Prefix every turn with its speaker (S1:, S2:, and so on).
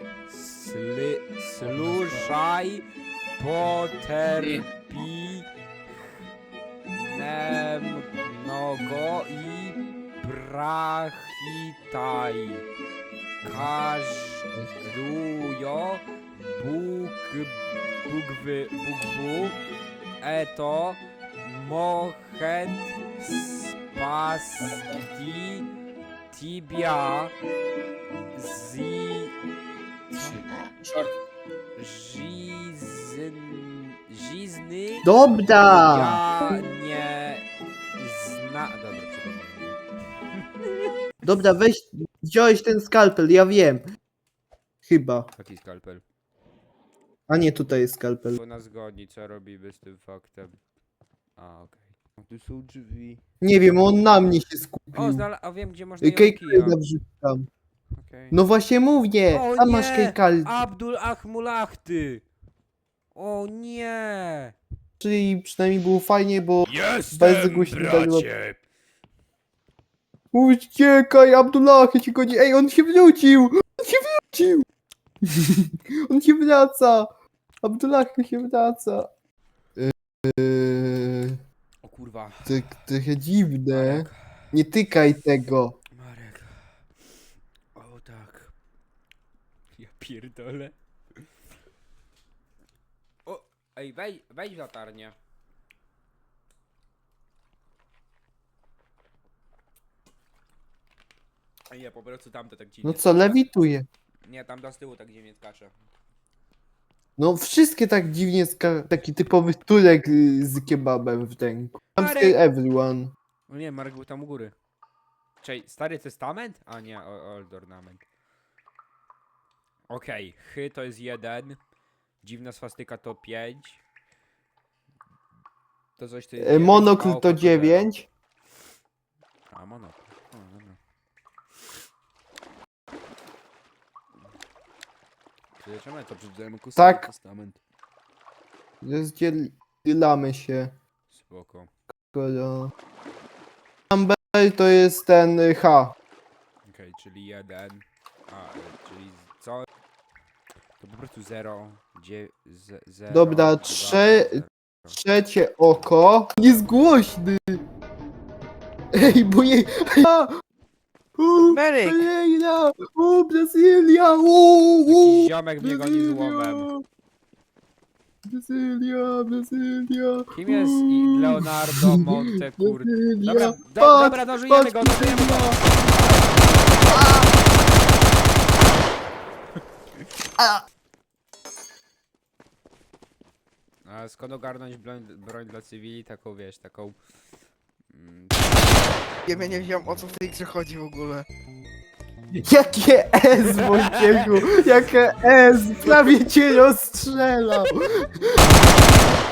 S1: Sluszaj, poterpi, nemnogo i prachitaj. Każdujo Bóg, Bógwy, Bógwu, eto, mochet, spasti, tibia, zi,
S2: Short.
S1: Żizny...
S3: Dobra!
S1: Ja nie... Zna... Dobra, przepraszam.
S3: Dobra, weź, wziąłeś ten skalpel, ja wiem. Chyba.
S1: Taki skalpel.
S3: A nie, tutaj jest skalpel.
S1: Bo nas goni, co robimy z tym faktem. A, okej. O, Tu są drzwi.
S3: Nie wiem, on na mnie się skupił.
S1: O, znalazł... A wiem, gdzie można ją
S3: Kejkal
S1: kija.
S3: wrzucam.
S1: Okej.
S3: No właśnie mówię,
S1: O
S3: tam masz
S1: nie!
S3: kejkal.
S1: Abdul Ahmulachty! O nie!
S3: Czyli przynajmniej było fajnie, bo
S1: Jestem,
S3: Bardzo głośno
S1: bracie!
S3: Uciekaj, Abdullah, ja ci goni. Ej, on się wrócił! On się wrócił! on się wraca! Abdullah się wraca. Eee,
S1: O kurwa.
S3: to trochę dziwne. Nie tykaj tego.
S1: Marek. O tak. Ja pierdolę. O, ej, wej, wejdź w latarnię. Ej, nie, po prostu tamte tak dziwnie.
S3: No co, lewituje.
S1: Nie, tam z tyłu tak dziwnie skacze.
S3: No wszystkie tak dziwnie, ska- taki typowy turek y, z kebabem w ręku. I'm
S1: Marek!
S3: everyone.
S1: No nie, Marek był tam u góry. Czej, Stary Testament? A nie, o- Old Ornament. Okej, chy to jest jeden. Dziwna swastyka to 5. To coś to jest.
S3: E,
S1: dziewięć,
S3: Monokl to
S1: zero.
S3: 9.
S1: A, monokl. O, dobra. To, przeczytałem ku
S3: Tak.
S1: Testament.
S3: Rozdzielamy się.
S1: Spoko.
S3: Skoro... Number to jest ten y, H.
S1: Okej, czyli jeden. A, czyli co? To po prostu 0, 0.
S3: Dobra, trzy- Trzecie oko. Jest głośny. Ej, bo jej... A!
S2: Meryk!
S3: Kolejna! Brazylia! O, o,
S1: Ziomek mnie goni z łomem.
S3: Brazylia, Brazylia.
S1: Kim jest i Leonardo Montecur?
S3: Brazylia.
S1: Dobra, do,
S3: Patrz,
S1: dobra, dożyjemy
S3: patrz,
S1: go, dożyjemy go. A skąd ogarnąć broń, broń dla cywili, taką wiesz, taką... Mm,
S2: Ja nie wiem o co w tej grze chodzi w ogóle.
S3: Jakie S, Wojciechu! Jakie S! Prawie cię rozstrzelał!